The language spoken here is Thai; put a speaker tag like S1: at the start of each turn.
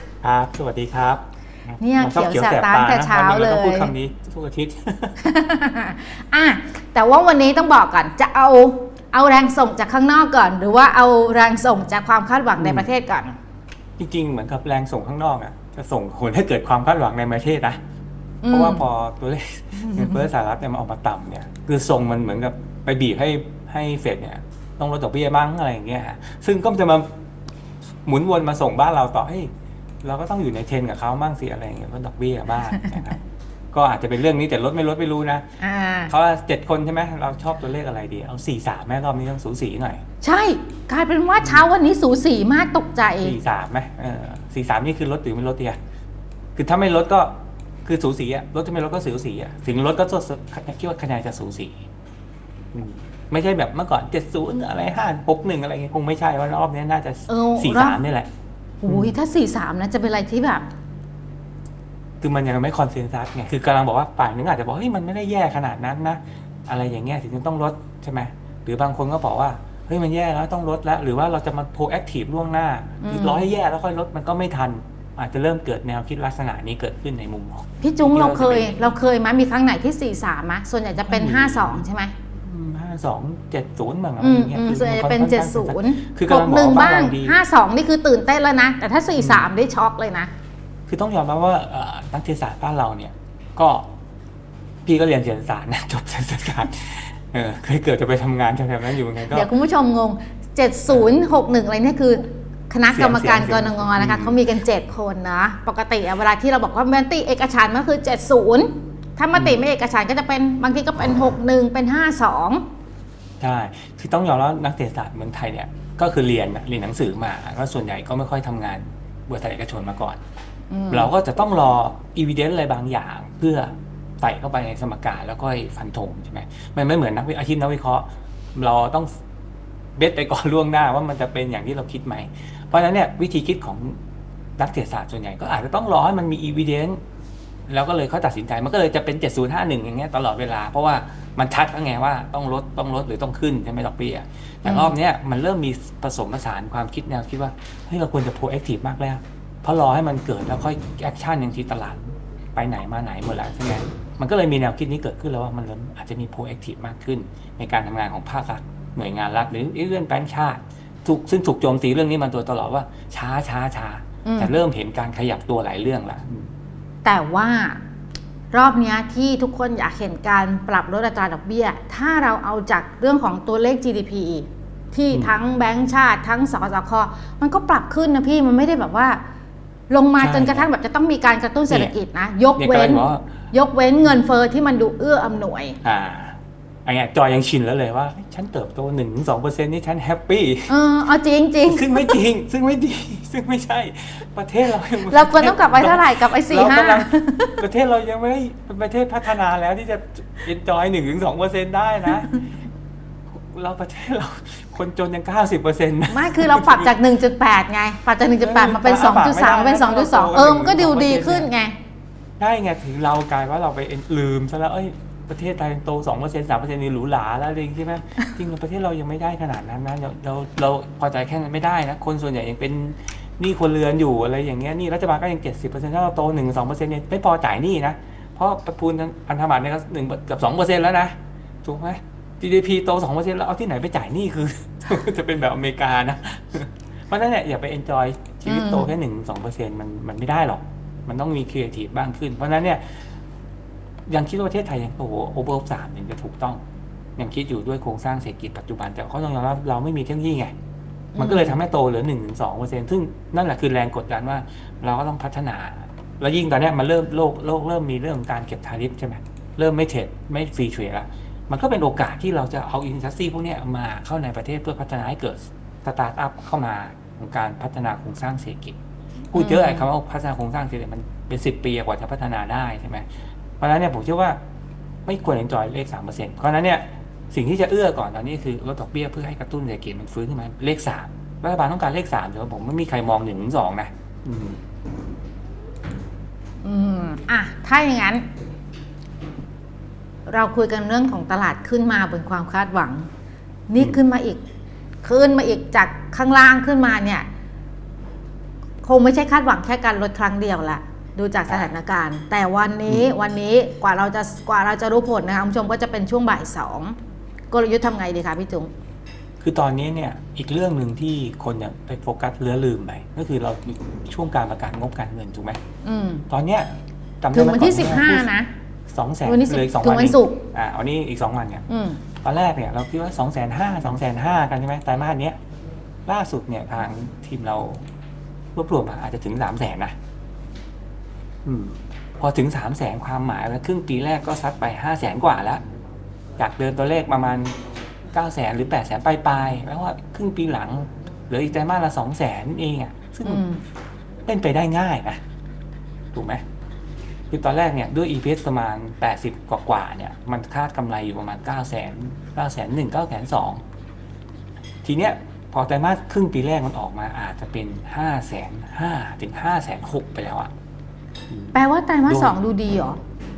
S1: ครับสวัสดีครับ
S2: เนี่ย
S1: ผมชอบ
S2: เขียวแสบตาตั้งแต่เช้า
S1: วันหนึ่งรต้องพูด
S2: เลย
S1: คำนี้ทุกอาทิตย์
S2: อะแต่ว่าวันนี้ต้องบอกก่อนจะเอาเอาแรงส่งจากข้างนอกก่อน หรือว่าเอาแรงส่งจากความคาดหวังในประเทศก่อน
S1: จริงๆ เหมือนกับแรงส่งข้างนอกอะจะส่งผลให้เกิดความคาดหวังในประเทศนะ
S2: อืม
S1: เพราะว่าพอตัวเลขเงินเฟ้อสหรัฐเนี่ยมันออกมาต่ำเนี่ย คือส่งมันเหมือนกับไปบีบให้ให้เฟดเนี่ยต้องลดดอกเบี้ยบ้างอะไรอย่างเงี้ยฮะซึ่งก็จะมาหมุนวนมาส่งบ้านเราต่อเฮ้ยเราก็ต้องอยู่ในเทรนกับเขาบ้างสิอะไรอย่างเงี้ยลดดอกเบี้ยบ้างนะครับก็อาจจะเป็นเรื่องนี้แต่ลดไม่ลดไม่รู้นะ
S2: อ่า
S1: เขาเจ็ดคนใช่ไหมเราชอบตัวเลขอะไรดี เอาสี่สามแม่รอบนี้ต้องสูสีหน่อย
S2: ใช่กลายเป็นว่าเช้าวันนี้สูสีมากตกใจ
S1: สี่สามไหมเออสี่สามนี่คือลดหรือไม่ลดเดียคือถ้าไม่ลดก็ คือสูสีอะลดจะไม่ลดก็สูสีอะถึงลดก็คิดว่าคะแนนจะสูสีอืมไม่ใช่แบบเมื่อก่อนเจ็ดศูนย์อะไรห้าหกหนึ่งอะไรเงี้ยคงไม่ใช่ว่ารอบนี้น่าจะ
S2: เออ
S1: สี่
S2: รอ
S1: สาม
S2: บ
S1: นี่แหละ
S2: โอ้ยถ้าสี่สามนะจะเป็นอะไรที่แบบ
S1: คือมันยังไม่คอนเซนแซสไงคือกำลังบอกว่าฝ่ายนึงอาจจะบอกเฮ้ยมันไม่ได้แย่ขนาดนั้นนะอะไรอย่างเงี้ยถึงจะต้องลดใช่ไหมหรือบางคนก็บอกว่าเฮ้ยมันแย่แล้วต้องลดแล้ว หรือว่าเราจะมาโ r ร a c t i v e ล่วงหน้า
S2: อืม
S1: คือรอให้แย่แล้วค่อยลดมันก็ไม่ทัน อาจจะเริ่มเกิดแนวคิดลักษณะนี้เกิดขึ้นในมุมมอง
S2: พี่จุ้ง
S1: ที่
S2: เรา
S1: เรา
S2: เคย
S1: จะเป็น
S2: เราเคยไหมมีครั้งไหนที่สี่สามะส่วนใหญ่จะเป็น
S1: ไม่มี
S2: ห้าสองใช่ไหม
S1: ห้าสองเจ็ดศูนย์บางอะไร
S2: อื
S1: อ
S2: ม
S1: ย่างเงี้ย
S2: อืม
S1: คือ
S2: ส่วนใหญ่จะเป็น
S1: ค่อ
S2: เจ็ด
S1: ข้าง
S2: ศูนย์
S1: คือ
S2: ห
S1: กำลั
S2: ก
S1: งบ
S2: ห
S1: อก
S2: นึ่ง
S1: ว่า
S2: บ้าง
S1: บางที
S2: ห้าสองนี่คือตื่นเต้นแล้วนะ แต่ถ้าสี่สามได้ช็อกเลยนะ
S1: คือต้องยอมรับว่าเอ่อนักเทศศาสตร์บ้านเราเนี่ย ก็พี่ก็เรียนเศรษฐศาสตร์นะ จบเศรษฐศาสตร์เออเคยเกิดจะไปทำงานแถวๆนั้นอยู่เหมือนกันก็
S2: เดี๋ยวคุณผู้ชมงง 7061 อะไรเนี่ยคือ คณะกรรมการ
S1: เสี
S2: ก
S1: ยง
S2: นง
S1: เสียง
S2: นะคะ
S1: อืม
S2: เขามีกัน 7 คนนะ ปกติอะเวลาที่เราบอกว่ามันติเอกฉันท์มันคือ 70 ถ้ามติไม่เอกฉันท์ก็จะเป็นบางทีก็เป็น 61 เป็น 52
S1: ใช่ คือต้องยอมรับนักเศรษฐศาสตร์เมืองไทยเนี่ยก็คือเรียนนะเรียนหนังสือมาแล้วส่วนใหญ่ก็ไม่ค่อยทำงานบริษัทเอกชนมาก่อน
S2: อืม
S1: เราก็จะต้องรออีเวนต์อะไรบางอย่างเพื่อใส่เข้าไปในสมการแล้วก็ฟันธงใช่ไหมมันไม่เหมือนนักวิอาชีพนักวิเคราะห์ เราต้อง เบสไปก่อนล่วงหน้าว่ามันจะเป็นอย่างที่เราคิดไหม เพราะฉะนั้นเนี่ยวิธีคิดของนักเศรษฐศาสตร์ส่วนใหญ่ก็อาจจะต้องรอให้มันมีอีเวนต์แล้วก็เลยเขาตัดสินใจมันก็เลยจะเป็น 7051 อย่างเงี้ยตลอดเวลา เพราะว่ามันชัดแล้วไงว่าต้องลดต้องลดหรือต้องขึ้นใช่ไหมดอกเบี้ยแต่รอบเนี้ยมันเริ่มมีผสมผสานความคิดแนวคิดว่าเฮ้ยเราควรจะ proactive มากแล้วเพราะรอให้มันเกิดแล้วค่อยแอคชั่นอย่างที่ตลาดไปไหนมาไหนหมดแล้วใช่ไหมมันก็เลยมีแนวคิดนี้เกิดขึ้นแล้วว่ามันเริ่มอาจจะมี proactive มากขึ้น ในการทำงานของภาครัฐ หน่วยงานรัฐหรือเรื่องแบงก์ชาติถูกซึ่งถูกโจมตีเรื่องนี้มาโดยตลอดว่า ช้าช้าช้า
S2: อืม
S1: แต่เริ่มเห็นการขยับตัวหลายเรื่องแล้ว
S2: แต่ว่ารอบเนี้ยที่ทุกคนอยากเห็นการปรับลดอัตราดอกเบี้ย ถ้าเราเอาจากเรื่องของตัวเลข GDP ที่
S1: อืม
S2: ทั้งแบงก์ชาติทั้งสสคมันก็ปรับขึ้นนะพี่มันไม่ได้แบบว่า ลงมา
S1: ใช่
S2: จนกระทั่งแบบจะต้องมีการกระตุ้นเศรษฐกิจนะ ยก
S1: เนี่ย
S2: เว้
S1: กำลั
S2: น
S1: งบอกว่าย
S2: กเว้นเงินเฟอ้อที่มันดูเอื้ออำนวย
S1: อ่าอันเนี้ยจอยยังชินแล้วเลยว่า ฉันเติบโตหนึ่งสองเปอร์เซ็นต์นี่ฉันแฮปปี้
S2: เออเอาจริงจริง
S1: ซึ่งไม่จริง ซึ่งไม่ดีซึ่งไม่ใช่ประเทศเรายัง
S2: เราควรต้องกลับไปเท่าไหร่กลับไปสี่
S1: เรา
S2: ห้า
S1: กำลังประเทศเรายังไม่ได้เป็นประเทศพัฒนาแล้วที่จะ enjoy หนึ่งถึงสองเปอร์เซ็นได้นะเราประเทศเราคนจนยังเก้าสิบเปอร์เซ็นต์นะ
S2: ไม่คือเราปรับจาก 1.8 ไง ปรับจาก 1.8 มาเป็น
S1: เออปรับไม่ได้
S2: 2.3 มาเป็น
S1: นะเราโต
S2: 2.2 เออมันก็ดูดีขึ้นไง
S1: ได้ไงถึงเรากลายว่าเราไปลืมซะแล้วเอ้ย ประเทศไทยโตสองเปอร์เซ็นต์สามเปอร์เซ็นต์นี่หรูหราแล้วอะไรอย่างงี้ใช่ไหมจริงๆประเทศเรายังไม่ได้ขนาดนั้นนะเราเราเราพอใจแค่นั้นไม่ได้นะ คนส่วนใหญ่ยังเป็นหนี้ครัวเรือนอยู่อะไรอย่างเงี้ยหนี่รัฐบาลก็ยังเจ็ดสิบเปอร์เซ็นต์ถ้าเราโตหนึ่งสองเปอร์เซ็นต์เนี่ยไม่พอจ่ายหนี้นะ เพราะประพูนพันธบัตรเนี่ยก็หนึ่งกับสองเปอร์เซ็นต์แล้วนะถูกไหม GDP โตสองเปอร์เซ็นต์แล้วเอาที่ไหนไปจ่ายหนี้คือ จะเป็นแบบอเมริกานะเพราะฉะนั้นเนี่ยอย่าไป enjoy ชีวิตโตแค่หนึ่งสองเปอร์เซ็นต์มันมันไม่ได้หรอก มันต้องมีครีเอทีฟบ้างขึ้น เพราะฉะนั้นเนี่ย ยังคิดว่าประเทศไทยยังโอ้โหโอเวอร์สามยังจะถูกต้อง ยังคิดอยู่ด้วยโครงสร้างเศรษฐกิจปัจจุบันแต่เขาต้องยอมรับเราไม่มีเทคโนโลยีไงมันก็เลยทำให้โตเหลือหนึ่งถึงสองเปอร์เซ็นซึ่งนั่นแหละคือแรงกดดันว่า เราก็ต้องพัฒนา แล้วยิ่งตอนเนี้ยมันเริ่มโลกโลกเริ่มมีเรื่องของการเก็บทาริฟใช่ไหมเริ่มไม่เทรดไม่ฟรีเทรดละมันก็เป็นโอกาสที่เราจะเอาอินดัสทรีพวกเนี้ยมาเข้าในประเทศเพื่อพัฒนาให้เกิดสตาร์ทอัพเข้ามาของการพัฒนาโครงสร้างเศรษฐกิจพูดเยอะไอ้คำว่าพัฒนาโครงสร้างเศรษฐกิจมันเป็นสิบปีกว่าจะพัฒนาได้ใช่ไหม เพราะฉะนั้นเนี่ยผมเชื่อว่าไม่ควร enjoy เลขสามเปอร์เซ็นต์เพราะฉะนั้นเนี่ยสิ่งที่จะเอื้อก่อนตอนนี้คือลดดอกเบี้ยเพื่อให้กระตุ้นเศรษฐกิจมันฟื้นขึ้นมาเลขสามรัฐบาลต้องการเลขสามแต่ว่าผมไม่มีใครมองหนึ่งถึงสองนะอืม
S2: อืมอะถ้าอย่างนั้น เราคุยกันเรื่องของตลาดขึ้นมาบนความคาดหวัง นี่ขึ้นมาอีก ขึ้นมาอีกจากข้างล่างขึ้นมาเนี่ย คงไม่ใช่คาดหวังแค่การลดครั้งเดียวละ ดูจากสถานการณ์ แต่วันนี้วันนี้กว่าเราจะกว่าเราจะรู้ผลนะคะคุณผู้ชมก็จะเป็นช่วงบ่ายสองกลยุทธ์ทำไงดีคะพี่จุ๋ง
S1: คือตอนนี้เนี่ยอีกเรื่องหนึ่งที่คนเนี่ยไปโฟกัสเลือลืมไปก็คือเราอยู่ช่วงการประกาศงบการเงินถูกไหม
S2: อืม
S1: ตอนเนี้ยจำได้
S2: ถึง
S1: ไหม
S2: วันที่
S1: ก่อ
S2: สิบห้านะ
S1: สองแสน
S2: วันที่10
S1: เหลยอีกสอง
S2: ถึง
S1: วัน
S2: วัน
S1: นี้
S2: ศุกร์
S1: อ่าวันนี้อีกสองวันเนี่ย
S2: อืม
S1: ตอนแรกเนี่ยเราคิดว่า2องแสนห้าสองแสนห้ากันใช่ไหมไตรมาสเนี้ยล่าสุดเนี่ยทางทีมเรารวบรวมมาอาจจะถึงสามแสนนะอืม พอถึงสามแสนความหมายแล้วครึ่งปีแรกก็ซัดไปห้าแสนกว่าแล้วจากเดินตัวเลขประมาณเก้าแสนหรือแปดแสนปลายๆแปลว่าครึ่งปีหลังเหลืออีกไตรมาสละสองแสนเองอะซึ่ง
S2: อืม
S1: เป็นไปได้ง่ายนะถูกไหมคือตอนแรกเนี่ยด้วย EPS ประมาณ 80 กว่ากว่าๆเนี่ย มันคาดกำไรอยู่ประมาณ 9 0 0 0 0 9 0 0 0 1 9 0 0 0 2 ทีเนี้ยพอไตรมาสครึ่งปีแรกมันออกมาอาจจะเป็น 5 5 0 0 0ถึง 5 6 0 0 0ไปแล้วอะอืม
S2: แปลว่าไตรมาสสองดูดีเหรอ